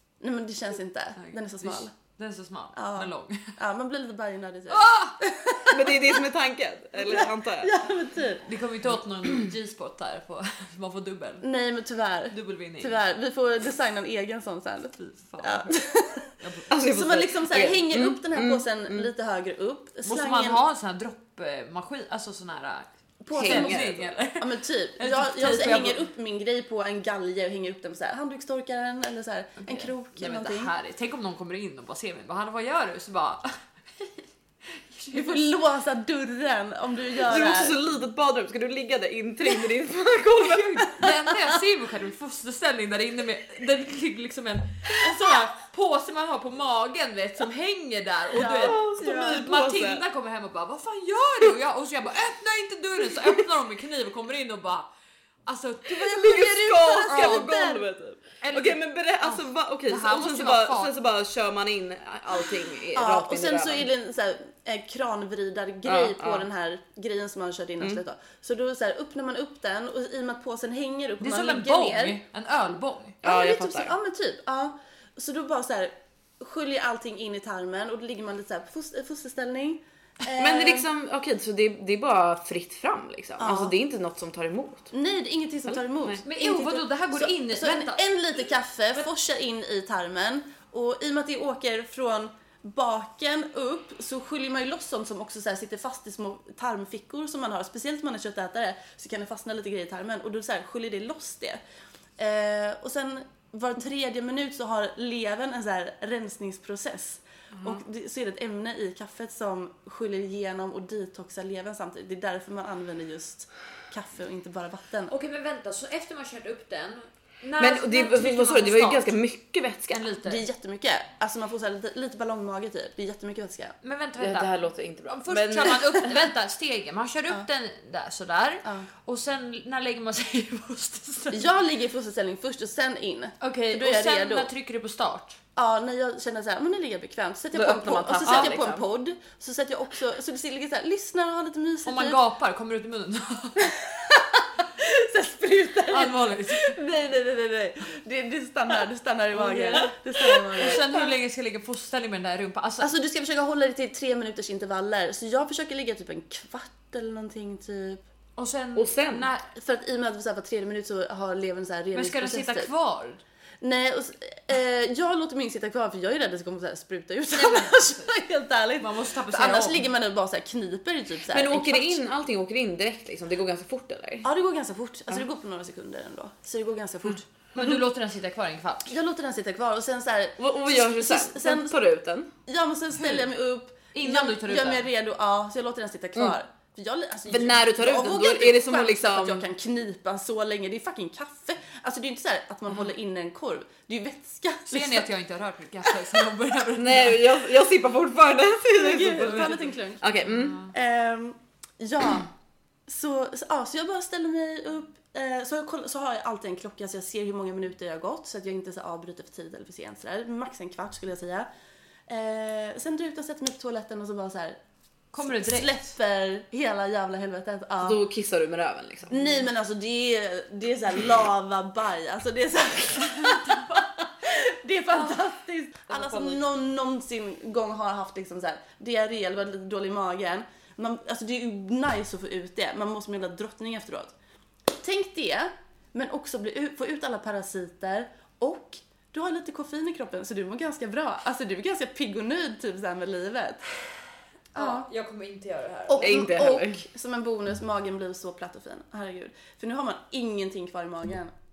Nej men det känns inte, den är så smal. Den är så smal, Ja. men lång. Ja man blir lite bajenödig typ. Men det är det som är tanken. Eller antar jag. Ja men typ. Det kommer inte åt någon G-spot där, på, man får dubbel. Nej men tyvärr. Dubbelvinning. Tyvärr, vi får designa en egen sån sen. Fy fan. Ja. Jag får- Alltså, jag får Så man säga- liksom så här, Okej. Mm, hänger upp den här påsen lite högre upp. Måste man ha en sån här droppmaskin? Alltså sån här... påsen hängare, Hängning eller? Ja men typ. Eller Jag, typ jag så typ här, hänger jag- upp min grej på en galge och hänger upp den på så här handdukstorkaren eller så här, en krok Nej, eller men det någonting. här är, tänk om någon kommer in och bara ser mig bara "Hanna, vad gör du? Så bara... Du får låsa dörren om du gör Du det har också här. så litet badrum, ska du ligga där inträngd i ditt golv? Det enda jag ser mig själv i fosterställning där inne med där ligger liksom en, en sån här påse man har på magen vet som hänger där och du vet Som Ja. en påse. Matilda kommer hem och bara vad fan gör du? Och, jag, och så jag bara öppna inte dörren så öppnar hon med kniv och kommer in och bara alltså du Jag ligger ut skakad den på där. golvet. Typ. Eller Okej typ- men berätta, alltså va, okej, Det så, här och sen, måste så vara bara, fart. sen så bara kör man in allting i, Ja, rakt in och sen i så är röven. det en så här, eh, kranvridargrej Ja, på ja. den här grejen som man kört in arslet då. Mm. Så då så här, öppnar man upp den och i och med att påsen hänger upp Det är och man som en ligger ner. bång, en ölbång. Ja, men jag det är typ så, fattar. ja men typ. Ja. Så då bara så här sköljer allting in i tarmen och då ligger man lite så här på foster, fosterställning. Mm. Eh, Men det är liksom, okej så det, det är bara fritt fram liksom. Alltså det är inte något som tar emot. Nej, det är ingenting som tar emot. Nej. Men Ingenting jo vadå som- det här går så, in i... Så en, Vänta. en liter kaffe forsar in i tarmen och i och med att det åker från baken upp så sköljer man ju loss sånt som också så här sitter fast i små tarmfickor som man har. Speciellt om man är köttätare så kan det fastna lite grejer i tarmen och då så här sköljer det loss det. Eh, och sen var tredje minut så har levern en så här rensningsprocess. Och det, så är det ett ämne i kaffet som sköljer igenom och detoxar levern samtidigt. Det är därför man använder just kaffe och inte bara vatten. Okej men vänta så efter man kört upp den. När, Men och det, vad sa du, det var ju ganska mycket vätska. typ En liter. Det är jättemycket. Alltså man får så här lite, lite ballongmage typ. Det är jättemycket vätska. Men vänta Det, det vänta. här låter inte bra. Om Först kör man upp vänta, stegen, man kör upp den där sådär Ja. och sen när lägger man sig i fosterställning? Jag ligger i fosterställning först och sen in. Okej För då är och jag sen redo. när trycker du på start? Ja, när jag känner så här, men nu ligger jag bekvämt. Så sätter Då jag på öppnar en man podd och så tappen, sätter jag på en liksom. podd. Så sätter jag också, så det ligger så här, lyssnar och har lite mysigt. Om man typ. gapar, kommer det ut i munnen? så här, sprutar. Allvarligt. Nej, nej, nej, nej, nej. Det, det stannar, det stannar i magen. Okej. Det stannar i magen. Och sen hur länge ska jag ligga i fosterställning med den där rumpan? Alltså, Alltså du ska försöka hålla det till tre minuters intervaller. Så jag försöker ligga typ en kvart eller någonting typ. och sen... och sen? När, För att i och med att så här, var tredje minut så har levern så här men ska den sitta reningsprocess, typ. kvar? Nej, och, s- eh, jag låter min sitta kvar för jag är rädd att det kommer så här spruta ut annars. Helt ärligt. Man måste För tapetsera annars om. ligger man nu bara så här kniper i typ så här Men en åker det kvart. in, allting åker in direkt liksom? Det går ganska fort eller? Ja, det går ganska fort. Alltså det går på några sekunder ändå. Så det går ganska fort. Men du låter den sitta kvar i en kvart? Jag låter den sitta kvar och sen så här. Och, och vad gör du så- sen? så- Sen tar du ut den? Ja, men sen ställer jag mig upp. Innan jag, du tar ut Gör den? mig redo. Ja, så jag låter den sitta kvar. För jag, alltså, Mm. För när du tar ut jag den, vågar då inte är det som att chansa liksom- på att jag kan knipa så länge. Det är fucking kaffe. Alltså det är inte så här att Mm. man håller inne en korv. Det är ju vätska. Ser ni att jag inte har rört mitt kaffe sen jag började? Nej jag, jag sippar fortfarande. Gud, ta en liten klunk. Okej, mm. Ehm, ja. Så, så, ja, så jag bara ställer mig upp. eh, Så, jag koll, så har jag alltid en klocka så jag ser hur många minuter jag har gått så att jag inte så här avbryter för tid eller för sent. Så där. Max en kvart skulle jag säga. Eh, sen drar jag ut och sätter mig på toaletten och så bara så här Kommer du direkt? släpper hela jävla helvetet. Ja. då kissar du med röven liksom. Nej men alltså det är, det är så här lavabaj. Alltså det är så här... Det är fantastiskt. Alla som någon, någonsin gång har haft liksom så här, diarré eller varit lite dålig i magen. Man, alltså det är ju nice att få ut det. Man måste som en jävla drottning efteråt. Tänk det, men också bli ut, få ut alla parasiter och du har lite koffein i kroppen så du mår ganska bra. Alltså du är ganska pigg och nöjd typ så här med livet. Ja, jag kommer inte göra det här. Och, Nej, inte heller. och som en bonus, magen blev så platt och fin. Herregud. För nu har man ingenting kvar i magen.